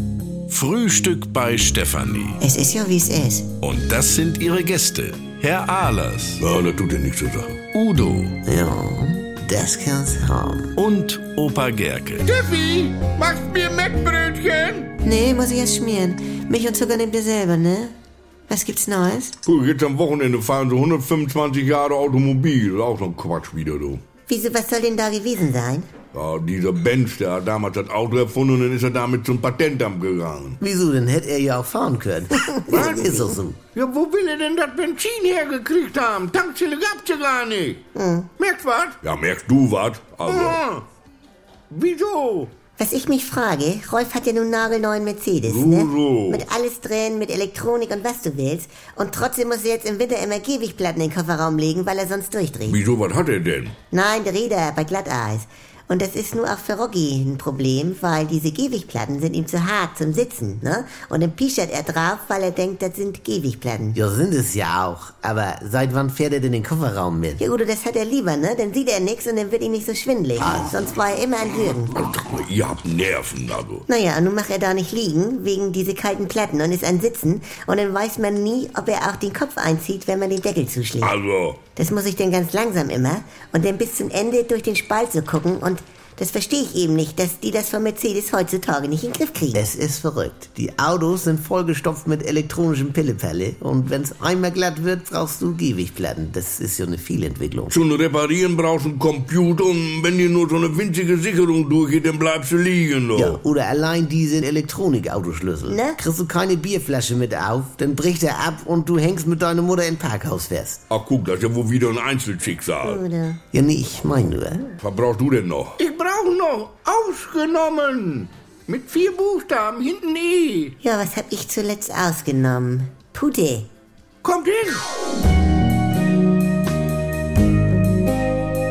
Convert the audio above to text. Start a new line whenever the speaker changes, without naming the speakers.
Frühstück bei Stefanie.
Es ist ja, wie es ist.
Und das sind ihre Gäste. Herr Ahlers,
Ja, das tut dir nichts zu sagen.
Udo
Ja, das kann's haben.
und Opa Gerke.
Steffi, machst mir Mettbrötchen?
Nee, muss ich erst schmieren. Milch und Zucker nehmt ihr selber, ne? Was gibt's Neues?
Du, jetzt am Wochenende fahren so 125 Jahre Automobil. Auch so ein Quatsch wieder, du.
Wieso, was soll denn da gewesen sein?
Ja, dieser Benz, der hat damals das Auto erfunden und dann ist er damit zum Patentamt gegangen.
Wieso, dann hätte er ja auch fahren können. Was? Ist doch so.
Ja, wo will er denn das Benzin hergekriegt haben? Tankstelle gab's ja gar nicht. Merkt was?
Ja, merkst du was? Also,
Ah. Wieso?
Was ich mich frage, Rolf hat ja nun nagelneuen Mercedes,
Mm.
Udo.
ne? Mit alles drin, mit Elektronik und was du willst. Und trotzdem muss er jetzt im Winter immer Gewichtplatten in den Kofferraum legen, weil er sonst durchdreht.
wieso, was hat er denn?
Nein, der Räder bei Glatteis. Und das ist nur auch für Rocky ein Problem, weil diese Gewichtplatten sind ihm zu hart zum Sitzen, ne? Und dann pischert er drauf, weil er denkt, das sind Gewichtplatten.
Ja, sind es ja auch. Aber seit wann fährt er denn den Kofferraum mit?
Ja, Udo, das hat er lieber, ne? Dann sieht er nichts und dann wird ihm nicht so schwindelig. Sonst war er immer an Hürden.
Alter, ihr habt Nerven, also.
Naja, und nun macht er da nicht liegen, wegen diese kalten Platten und ist an Sitzen. Und dann weiß man nie, ob er auch den Kopf einzieht, wenn man den Deckel zuschlägt.
Also,
Das muss ich dann ganz langsam immer und dann bis zum Ende durch den Spalt so gucken und das verstehe ich eben nicht, dass die das von Mercedes heutzutage nicht in den Griff kriegen.
Es ist verrückt. Die Autos sind vollgestopft mit elektronischem Pillepalle und wenn es einmal glatt wird, brauchst du Gewichtplatten. Das ist ja eine Fehlentwicklung.
zum Reparieren brauchst du einen Computer und wenn dir nur so eine winzige Sicherung durchgeht, dann bleibst du liegen, du.
Ja, oder allein diese Elektronikautoschlüssel.
Ne?
Kriegst du keine Bierflasche mit auf, dann bricht er ab und du hängst mit deiner Mutter im Parkhaus fest.
Ach, guck, das ist ja wohl wieder ein Einzelschicksal.
Oder?
Ja, nee, ich mein nur.
Was brauchst du denn noch?
Ich brauche noch ausgenommen. Mit vier Buchstaben, hinten E.
Ja, was hab ich zuletzt ausgenommen? Pute.
Kommt hin.